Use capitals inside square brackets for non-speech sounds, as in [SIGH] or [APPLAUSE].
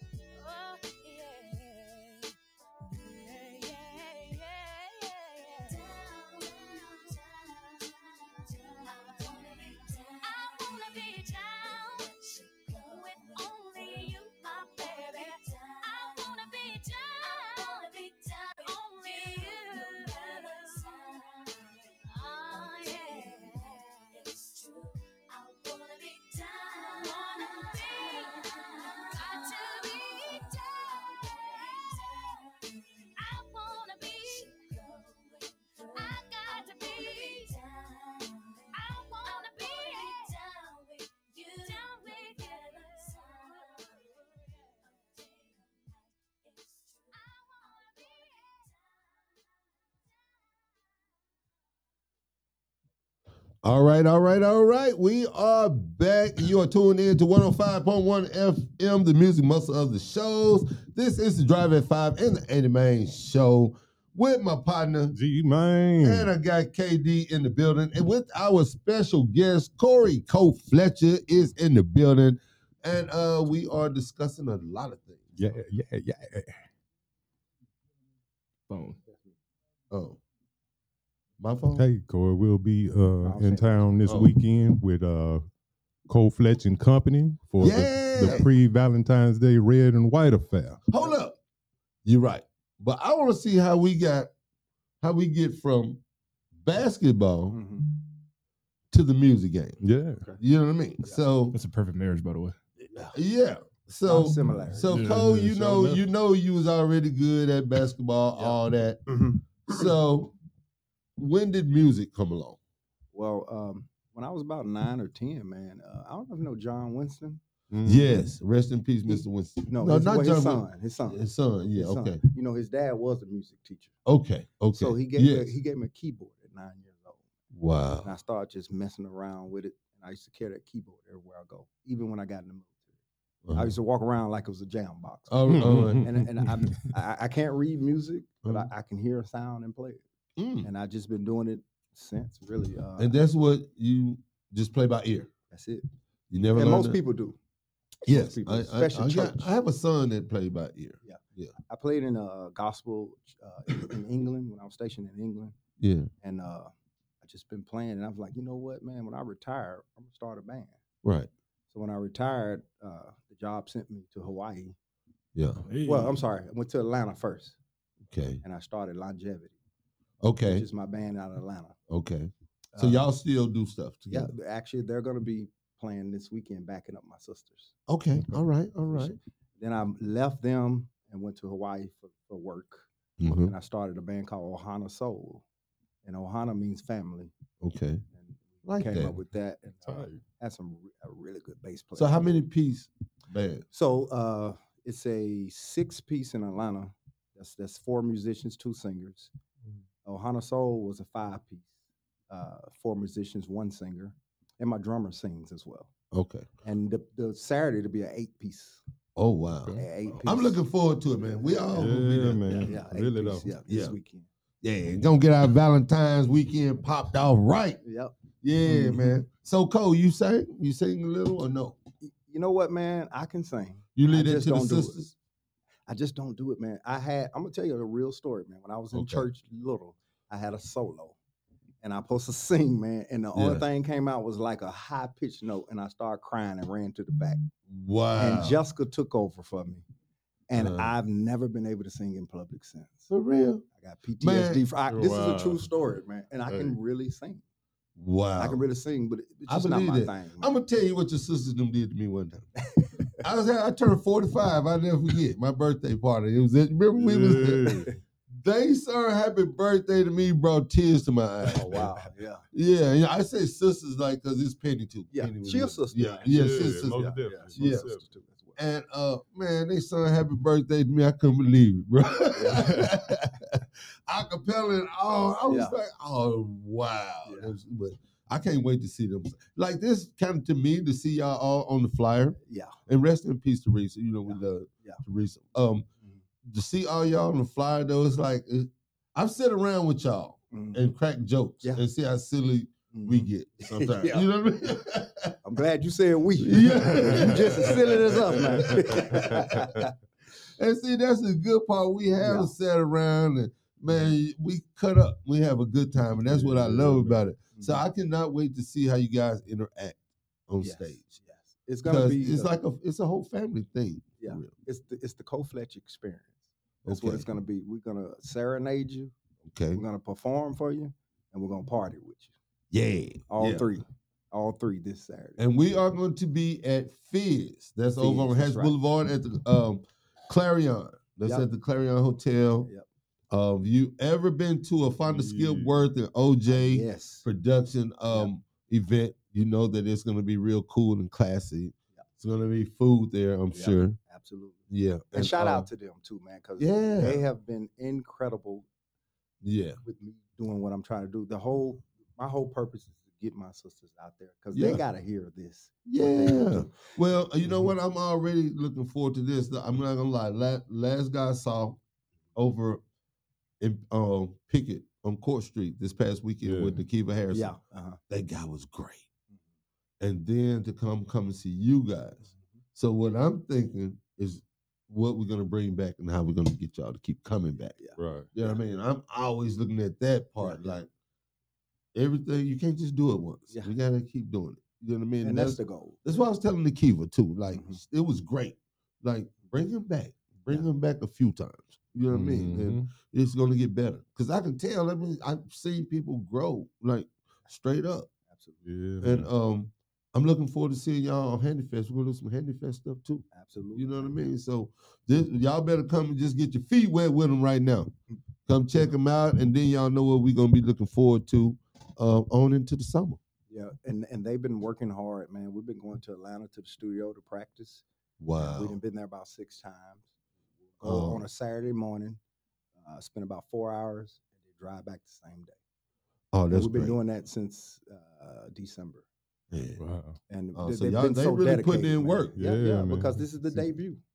down. Oh, yeah. Yeah, yeah, yeah, yeah. Down, down, down, down. I wanna be down with only you, my baby. I wanna be down with only you. Oh, yeah. It's true. I wanna be down. Wanna be got to be down. I wanna be. I got to be down. I wanna be down with you. Down with you. I wanna be All right, all right, all right. We are back. You are tuned in to 105.1 FM, the music muscle of the shows. This is the Drive at Five and the Andy Man Show with my partner, G man. and I got KD in the building. And with our special guest, Corey Cole Fletcher is in the building. And uh, we are discussing a lot of things. yeah, yeah, yeah. Phone. Oh, my phone? Hey, Corey, we'll be uh, I'll in say- town this Oh. weekend with uh, Cole Fletch and Company for Yeah. the, the pre Valentine's Day Red and White affair. Hold up. You're right. But I want to see how we got, how we get from basketball to the music game. Mm-hmm. Yeah, You know what I mean? So That's a perfect marriage, by the way. yeah. So similar. so Yeah, Cole, yeah, you sure know, enough. you know you was already good at basketball, Yeah. Mm-hmm. all that. So when did music come along? Well, um, when I was about nine or ten, man, uh, I don't know if you know John Winston. Yes. Rest in peace, Mr. Winston. Mm-hmm. No, his, well, his son, his son, Winston. His son, yeah, his son. okay. You know, his dad was a music teacher, Okay. Okay. so he gave yes. me, he gave me a keyboard at nine years old, and Wow. I started just messing around with it. And I used to carry that keyboard everywhere I go, even when I got in the military. Uh-huh. I used to walk around like it was a jam box. All right, all right. and and [LAUGHS] I'm- I, I can't read music, but I, Mhm. I can hear a sound and play it. Mm. And I've just been doing it since, really. Uh, And that's what you just play by ear. that's it. You never And learn most that? people do. Yes, people, I, I- especially I got- church. I have a son that played by ear. I played in a gospel uh, in- in England when I was stationed in England, Yeah, and uh, I just been playing. And I was like, you know what, man? When I retire, I'm gonna start a band. right. So when I retired, uh, the job sent me to Hawaii. Yeah. Well, I'm sorry, I went to Atlanta first, Okay. and I started Longevity, which Okay. is my band out of Atlanta. Okay. So Uh, y'all still do stuff yeah, together? th- actually, they're gonna be playing this weekend, backing up my sisters. Okay. All right. All right. Then I left them and went to Hawaii for, for work, Mhm, and I started a band called Ohana Soul, and Ohana means family. Okay. and Like came that. up with that and uh, had some re- a really good bass player. So how many piece band? So uh, it's a six piece in Atlanta. That's that's four musicians, two singers. Mm. Ohana Soul was a five piece, uh, four musicians, one singer, and my drummer sings as well. Okay. And the, the Saturday to be an eight piece. Oh wow. Okay. at eight I'm piece. looking forward to it, man. We all gonna be Yeah, there. man. Yeah, eight really piece, though. Yeah, this Yeah. weekend. Yeah, gonna get our Valentine's weekend popped off right. Yep. Yeah, man. So Cole, you sing? You sing a little or no? You know what, man? I can sing. You I leave that just to the don't do it. sisters? I just don't do it, man. I had, I'm gonna tell you a real story, man. When I was in Okay. church little, I had a solo and I supposed to sing, man. And the only Yeah. thing came out was like a high pitched note, and I started crying and ran to the back. Wow. And Jessica took over for me. And Uh. I've never been able to sing in public since. for real? I got PTSD. For, I, this Wow. is a true story, man. And I can Hey. really sing. Wow. I can really sing, but it- it's I just not believe my that. thing. man. I'm gonna tell you what your sisters them did to me one time. I was at- I turned 45. I never forget my birthday party. It was at, remember we was there. Yeah. They sung happy birthday to me, brought tears to my eyes. Oh, wow. Yeah. Yeah, yeah. I say sisters like because it's Penny too. Yeah, Penny was she a with us. sister, Yeah, man. yeah, Yeah, sister. most Yeah, definitely, yeah, most yeah. definitely. And uh, man, they sung happy birthday to me. I couldn't believe it, bro. [LAUGHS] Acapella and all. I was Yeah. like, oh wow. Yeah. That's- But I can't wait to see them. Like this kind of to me to see y'all all on the flyer. Yeah. And rest in peace, Teresa. You know, we Yeah. love Yeah. Mm-hmm. Teresa. Um, to see all y'all on the flyer though, it's like it- I've sat around with y'all Mhm. and cracked jokes Yeah. and see how silly we Mhm. get sometimes. [LAUGHS] Yeah. You know what I mean? [LAUGHS] I'm glad you said we. Yeah. [LAUGHS] you just as silly as [LAUGHS] us, man. And see, that's the good part. We have Yeah. a sat around and man, we cut up. We have a good time, and that's what I love about it. Mm-hmm. So I cannot wait to see how you guys interact on Yes, stage yes. It's gonna because be it's uh, like a it's a whole family thing. Yeah. for real. it's the it's the Cole Fletch experience. That's what it's Okay. gonna be. We're gonna serenade you, Okay. we're gonna perform for you, and we're gonna party with you. Yeah. All yeah. three. All three this Saturday. And we are going to be at Fizz. That's over on Fizz, Hatch that's right. Boulevard at the um, Clarion. That's Yep. at the Clarion Hotel. Yep. Um, you ever been to a Fonda Skipworth and OJ? Uh, yes. production um event. You know that it's gonna be real cool and classy. Yeah. It's gonna be food there, I'm Yeah. sure. Absolutely. Yeah. And, shout um, out to them too, man, because yeah. they have been incredible yeah, with me doing what I'm trying to do. The whole my whole purpose is to get my sisters out there because Yeah. they gotta hear this. what they gonna yeah. do. Well, you know Mhm. what? I'm already looking forward to this. though. I'm not gonna lie. Last, last guy I saw over in um Pickett on Court Street this past weekend Yeah. with Nakiva Harrison. Yeah. Uh-huh. Mm-hmm. That guy was great. And then to come come and see you guys. So what I'm thinking is what we're gonna bring back and how we're gonna get y'all to keep coming back. Right. You know what I mean? I'm always looking at that part. Like everything, you can't just do it once. Yeah. You gotta keep dodoing it. You know what I mean? And, that's, the goal. that's why I was telling Nikiva too. Like Mhm. it was great. Like bring him back. Bring him back a few times. You know what I mean? And Mm-hmm. it's gonna get better. Cause I can tell. I mean, I've seen people grow like straight up. Absolutely. Mhm. Yeah. And um, I'm looking forward to seeing y'all on Handy Fest. We're gonna do some Handy Fest stuff too. Absolutely. You know what I mean? So this, y'all better come and just get your feet wet with them right now. Come check them out, and then y'all know what we're gonna be looking forward to uh, on into the summer. Yeah, and and they've been working hard, man. We've been going to Atlanta to the studio to practice. We've Wow. been there about six times. Go Oh. on a Saturday morning, uh, spend about four hours, and then drive back the same day. Oh, And that's we've been great. doing that since uh, December, Yeah. wow. and Oh, they- so they've y'all- been they so really dedicated. putting in man. work. Yeah, Yeah, yeah, man. because this is the debut.